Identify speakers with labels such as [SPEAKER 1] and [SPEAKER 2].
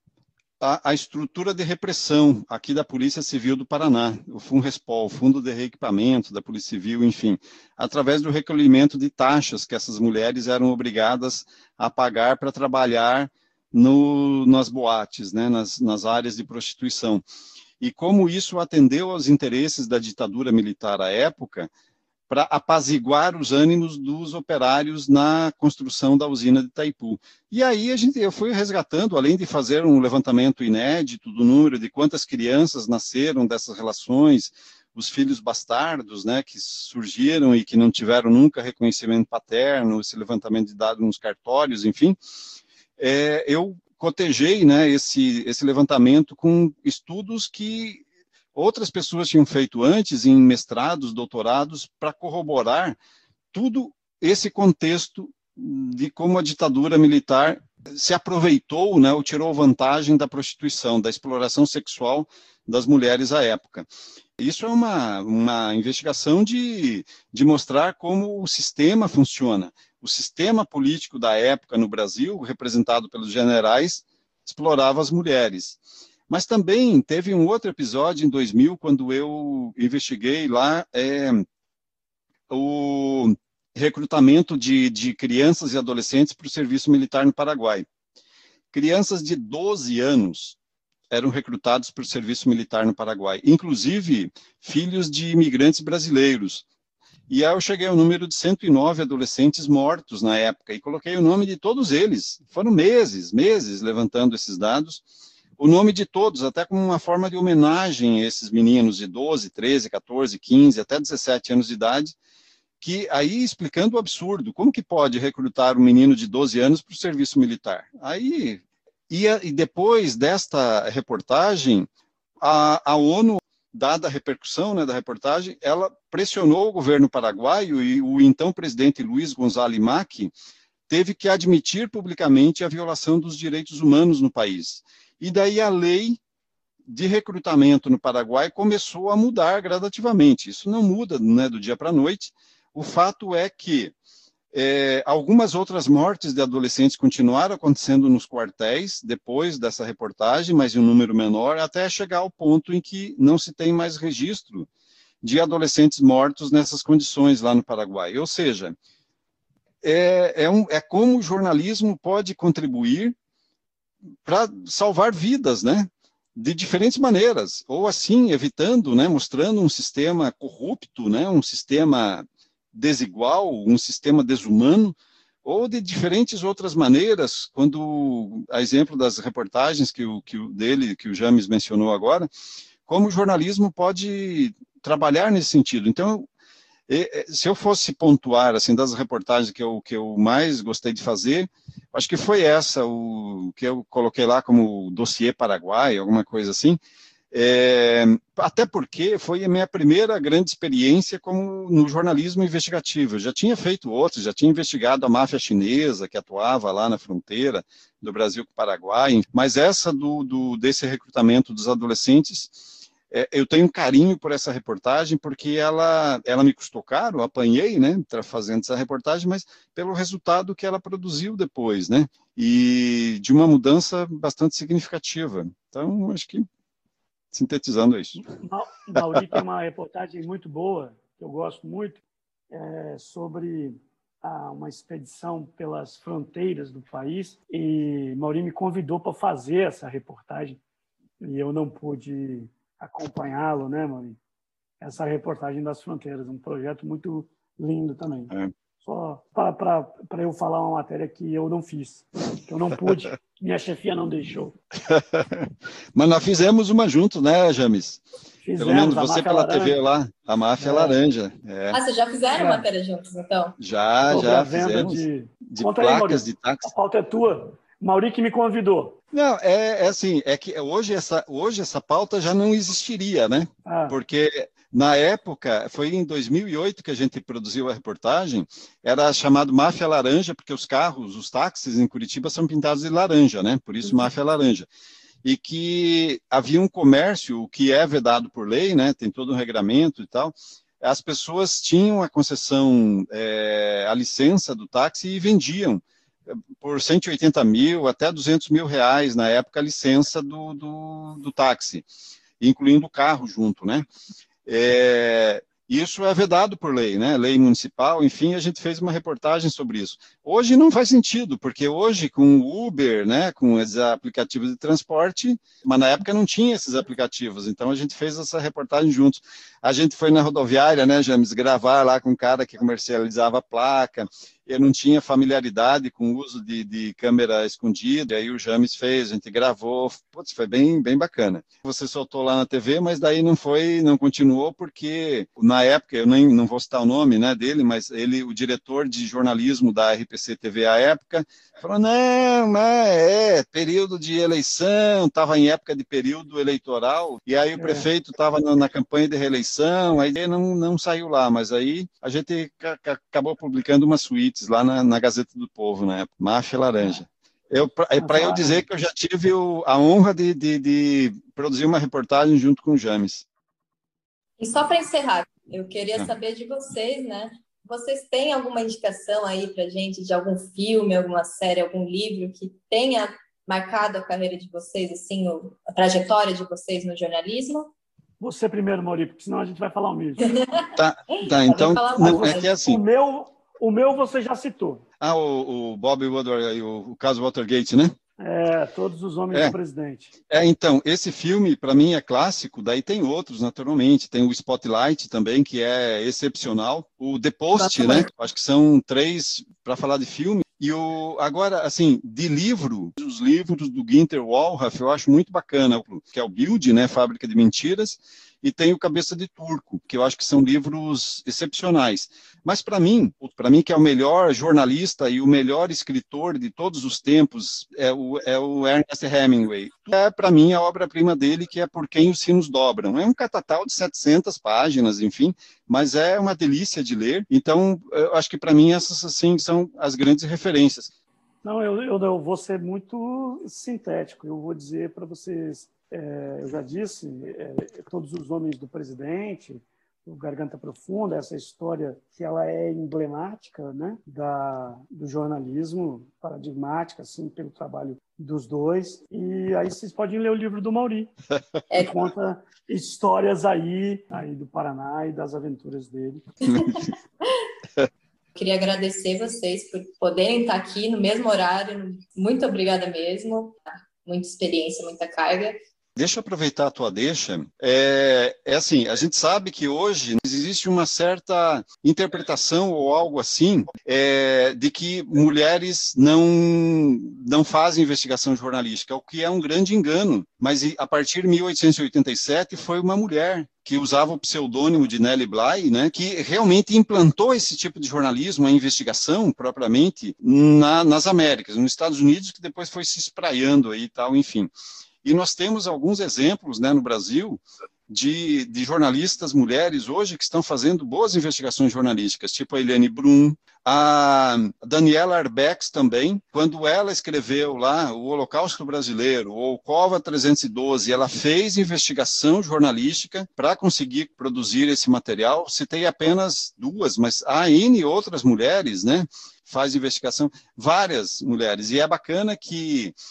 [SPEAKER 1] a, a, estrutura de repressão aqui da Polícia Civil do Paraná, o FUNRESPOL, o Fundo de Reequipamento da Polícia Civil, enfim, através do recolhimento de taxas que essas mulheres eram obrigadas a pagar para trabalhar no, nas boates, né, nas, nas áreas de prostituição. E como isso atendeu aos interesses da ditadura militar à época, para apaziguar os ânimos dos operários na construção da usina de Itaipu. E aí a gente, eu fui resgatando, além de fazer um levantamento inédito do número de quantas crianças nasceram dessas relações, os filhos bastardos, né, que surgiram e que não tiveram nunca reconhecimento paterno, esse levantamento de dados nos cartórios, enfim, é, eu cotejei, né, esse, esse levantamento com estudos que outras pessoas tinham feito antes, em mestrados, doutorados, para corroborar tudo esse contexto de como a ditadura militar se aproveitou, né, ou tirou vantagem da prostituição, da exploração sexual das mulheres à época. Isso é uma, uma investigação de, de mostrar como o sistema funciona. O sistema político da época no Brasil, representado pelos generais, explorava as mulheres. Mas também teve um outro episódio em 2000, quando eu investiguei lá é, o recrutamento de, de crianças e adolescentes para o serviço militar no Paraguai. Crianças de 12 anos eram recrutados para o serviço militar no Paraguai, inclusive filhos de imigrantes brasileiros. E aí eu cheguei ao número de 109 adolescentes mortos na época e coloquei o nome de todos eles. Foram meses, meses levantando esses dados o nome de todos, até como uma forma de homenagem a esses meninos de 12, 13, 14, 15, até 17 anos de idade, que aí explicando o absurdo, como que pode recrutar um menino de 12 anos para o serviço militar? Aí, e, depois desta reportagem, a, a ONU, dada a repercussão né, da reportagem, ela pressionou o governo paraguaio e o então presidente Luiz González Macri teve que admitir publicamente a violação dos direitos humanos no país. E daí a lei de recrutamento no Paraguai começou a mudar gradativamente. Isso não muda né, do dia para a noite. O fato é que é, algumas outras mortes de adolescentes continuaram acontecendo nos quartéis depois dessa reportagem, mas em um número menor, até chegar ao ponto em que não se tem mais registro de adolescentes mortos nessas condições lá no Paraguai. Ou seja, é, é, um, é como o jornalismo pode contribuir para salvar vidas, né? De diferentes maneiras, ou assim, evitando, né, mostrando um sistema corrupto, né, um sistema desigual, um sistema desumano, ou de diferentes outras maneiras, quando, a exemplo das reportagens que o, que o dele, que o James mencionou agora, como o jornalismo pode trabalhar nesse sentido. Então, se eu fosse pontuar assim das reportagens que eu, que eu mais gostei de fazer, acho que foi essa, o que eu coloquei lá como dossiê Paraguai, alguma coisa assim. É, até porque foi a minha primeira grande experiência como no jornalismo investigativo. Eu já tinha feito outros, já tinha investigado a máfia chinesa que atuava lá na fronteira do Brasil com o Paraguai, mas essa do, do desse recrutamento dos adolescentes é, eu tenho carinho por essa reportagem, porque ela, ela me custou caro, apanhei, né, fazendo essa reportagem, mas pelo resultado que ela produziu depois, né, e de uma mudança bastante significativa. Então, acho que, sintetizando é isso.
[SPEAKER 2] Mauri tem uma reportagem muito boa, que eu gosto muito, é, sobre a, uma expedição pelas fronteiras do país, e Mauri me convidou para fazer essa reportagem, e eu não pude acompanhá-lo, né, Maurício? Essa reportagem das fronteiras, um projeto muito Lindo também. É. Só para eu falar uma matéria que eu não fiz, que eu não pude, minha chefia não deixou.
[SPEAKER 1] Mas nós fizemos uma junto, né, James? Fizemos, Pelo menos você pela laranja. TV lá, a Máfia é. Laranja.
[SPEAKER 3] É. Ah, vocês já fizeram é. matéria juntos, então?
[SPEAKER 1] Já, Sobre já fizemos.
[SPEAKER 2] De, de placas aí, de táxi. A pauta é tua. Mauri que me convidou.
[SPEAKER 1] Não, é, é, assim, é que hoje essa, hoje essa pauta já não existiria, né? Ah. Porque na época, foi em 2008 que a gente produziu a reportagem, era chamado Máfia Laranja, porque os carros, os táxis em Curitiba são pintados de laranja, né? Por isso Máfia Laranja. E que havia um comércio, que é vedado por lei, né? Tem todo um regramento e tal. As pessoas tinham a concessão, é, a licença do táxi e vendiam por 180 mil até 200 mil reais na época a licença do, do, do táxi, incluindo o carro junto, né? É, isso é vedado por lei, né? Lei municipal, enfim, a gente fez uma reportagem sobre isso. Hoje não faz sentido, porque hoje com o Uber, né, com os aplicativos de transporte, mas na época não tinha esses aplicativos, então a gente fez essa reportagem juntos. A gente foi na rodoviária, né, James, gravar lá com um cara que comercializava placa, eu não tinha familiaridade com o uso de, de câmera escondida, aí o James fez, a gente gravou, putz, foi bem, bem bacana. Você soltou lá na TV, mas daí não foi, não continuou, porque na época, eu nem não vou citar o nome né, dele, mas ele, o diretor de jornalismo da RPC TV à época, falou, não, é período de eleição, estava em época de período eleitoral, e aí o é. prefeito estava na, na, campanha de reeleição, aí não, não saiu lá, mas aí a gente acabou publicando uma suíte lá na, na Gazeta do Povo, na época, Máfia Laranja. Eu, para eu dizer que eu já tive o, a honra de, de, de, produzir uma reportagem junto com o James.
[SPEAKER 3] E só para encerrar, eu queria é. saber de vocês, né? Vocês têm alguma indicação aí para gente de algum filme, alguma série, algum livro que tenha marcado a carreira de vocês, assim, a trajetória de vocês no jornalismo?
[SPEAKER 2] Você primeiro, Maurício, porque senão a gente vai falar o mesmo.
[SPEAKER 1] tá, tá, então, não, é que é assim.
[SPEAKER 2] O meu, o meu você já citou.
[SPEAKER 1] Ah, o, o Bob Woodward, o, o caso Watergate, né?
[SPEAKER 2] É, todos os homens é. do presidente.
[SPEAKER 1] É, então, esse filme, para mim, é clássico, daí tem outros, naturalmente. Tem o Spotlight também, que é excepcional. O The Post, né? Acho que são três para falar de filme. E o, agora, assim, de livro, os livros do Ginter Wallraff eu acho muito bacana, que é o Build, né? Fábrica de Mentiras e tem o Cabeça de Turco, que eu acho que são livros excepcionais. Mas para mim, para mim que é o melhor jornalista e o melhor escritor de todos os tempos é o, é o Ernest Hemingway. É para mim a obra-prima dele que é Por Quem os Sinos Dobram. É um catatal de 700 páginas, enfim, mas é uma delícia de ler. Então, eu acho que para mim essas assim são as grandes referências.
[SPEAKER 2] Não, eu, eu, eu vou ser muito sintético. Eu vou dizer para vocês é, eu já disse, é, todos os homens do presidente, o Garganta Profunda, essa história que ela é emblemática, né, da do jornalismo paradigmática, assim, pelo trabalho dos dois. E aí vocês podem ler o livro do Mauri, que conta histórias aí, aí do Paraná e das aventuras dele.
[SPEAKER 3] Queria agradecer vocês por poderem estar aqui no mesmo horário. Muito obrigada mesmo. Muita experiência, muita carga.
[SPEAKER 1] Deixa eu aproveitar a tua deixa. É, é assim, a gente sabe que hoje existe uma certa interpretação ou algo assim é, de que mulheres não não fazem investigação jornalística, o que é um grande engano. Mas a partir de 1887 foi uma mulher que usava o pseudônimo de Nellie Bly, né, que realmente implantou esse tipo de jornalismo, a investigação propriamente, na, nas Américas, nos Estados Unidos, que depois foi se espraiando aí e tal, enfim. E nós temos alguns exemplos né, no Brasil de, de, jornalistas mulheres hoje que estão fazendo boas investigações jornalísticas, tipo a Eliane Brum, a Daniela Arbex também, quando ela escreveu lá o Holocausto Brasileiro, ou Cova 312, ela fez investigação jornalística para conseguir produzir esse material. Citei apenas duas, mas há N outras mulheres, né? Faz investigação, várias mulheres, e é bacana que